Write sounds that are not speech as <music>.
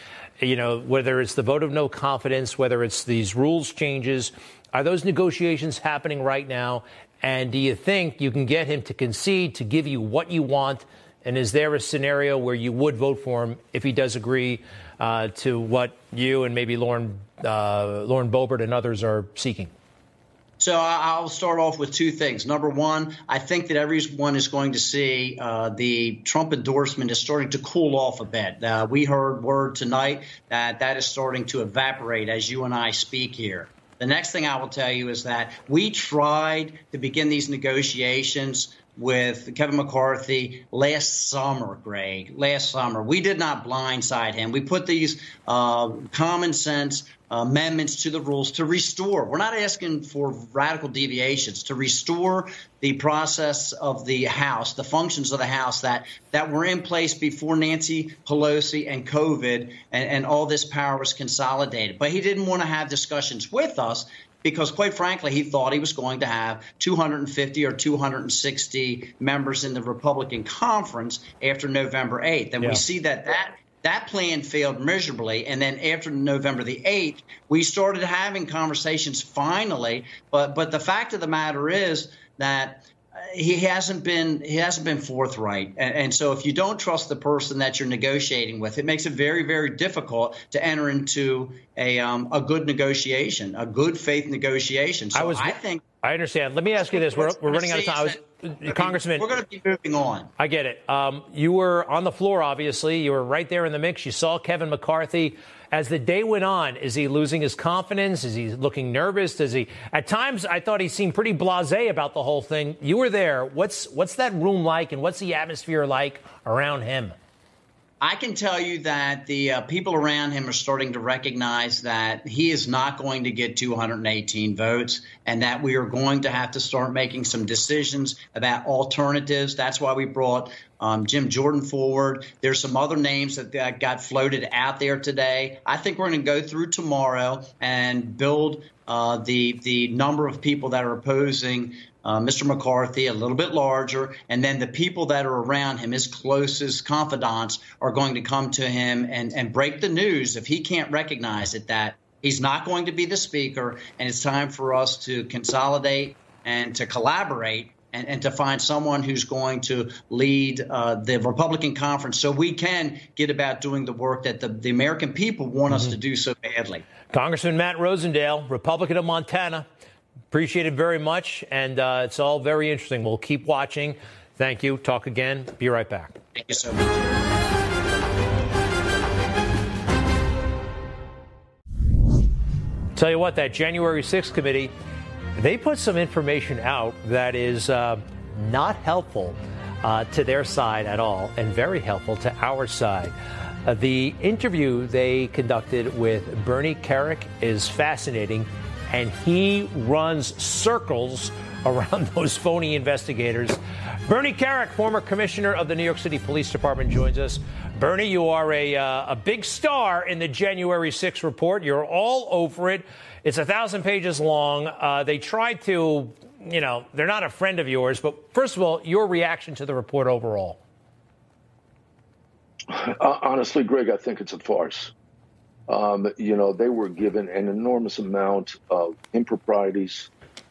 You know, whether it's the vote of no confidence, whether it's these rules changes, are those negotiations happening right now? And do you think you can get him to concede to give you what you want? And is there a scenario where you would vote for him if he does agree uh, to what you and maybe Lauren uh, Lauren Boebert and others are seeking? So I'll start off with two things. Number one, I think that everyone is going to see uh, the Trump endorsement is starting to cool off a bit. Uh, we heard word tonight that that is starting to evaporate as you and I speak here. The next thing I will tell you is that we tried to begin these negotiations with Kevin McCarthy last summer, Greg. Last summer, we did not blindside him. We put these uh, common sense amendments to the rules to restore. We're not asking for radical deviations to restore the process of the House, the functions of the House that that were in place before Nancy Pelosi and COVID and, and all this power was consolidated. But he didn't want to have discussions with us because quite frankly he thought he was going to have 250 or 260 members in the republican conference after november 8th and yeah. we see that that that plan failed miserably. And then after November the 8th, we started having conversations finally. But but the fact of the matter is that he hasn't been he hasn't been forthright. And, and, so if you don't trust the person that you're negotiating with it makes it very very difficult to enter into a um, a good negotiation a good faith negotiation. So I, was, I think I understand. Let me ask you this. We're, we're running out of time Congressman we're going to be moving on I get it um, you were on the floor obviously you were right there in the mix you saw Kevin McCarthy as the day went on, is he losing his confidence? Is he looking nervous? Does he? At times, I thought he seemed pretty blasé about the whole thing. You were there. What's what's that room like, and what's the atmosphere like around him? I can tell you that the uh, people around him are starting to recognize that he is not going to get 218 votes and that we are going to have to start making some decisions about alternatives. That's why we brought um, Jim Jordan forward. There's some other names that, got floated out there today. I think we're going to go through tomorrow and build uh, the the number of people that are opposing uh, Mr. McCarthy, a little bit larger, and then the people that are around him, his closest confidants, are going to come to him and, and break the news if he can't recognize it that he's not going to be the speaker, and it's time for us to consolidate and to collaborate and, and, to find someone who's going to lead uh, the Republican conference so we can get about doing the work that the, the American people want mm-hmm. us to do so badly. Congressman Matt Rosendale, Republican of Montana, Appreciate it very much, and uh, it's all very interesting. We'll keep watching. Thank you. Talk again. Be right back. Thank you so much. Tell you what, that January 6th committee, they put some information out that is uh, not helpful uh, to their side at all and very helpful to our side. Uh, the interview they conducted with Bernie Kerik is fascinating and he runs circles <laughs> around those phony investigators. Bernie Kerik, former commissioner of the New York City Police Department, joins us. Bernie, you are a, uh, a big star in the January 6th report. You're all over it. It's a thousand pages long. Uh, they tried to, you know, they're not a friend of yours, but first of all, your reaction to the report overall. Uh, honestly, Greg, I think it's a farce. Um, you know, they were given an enormous amount of improprieties,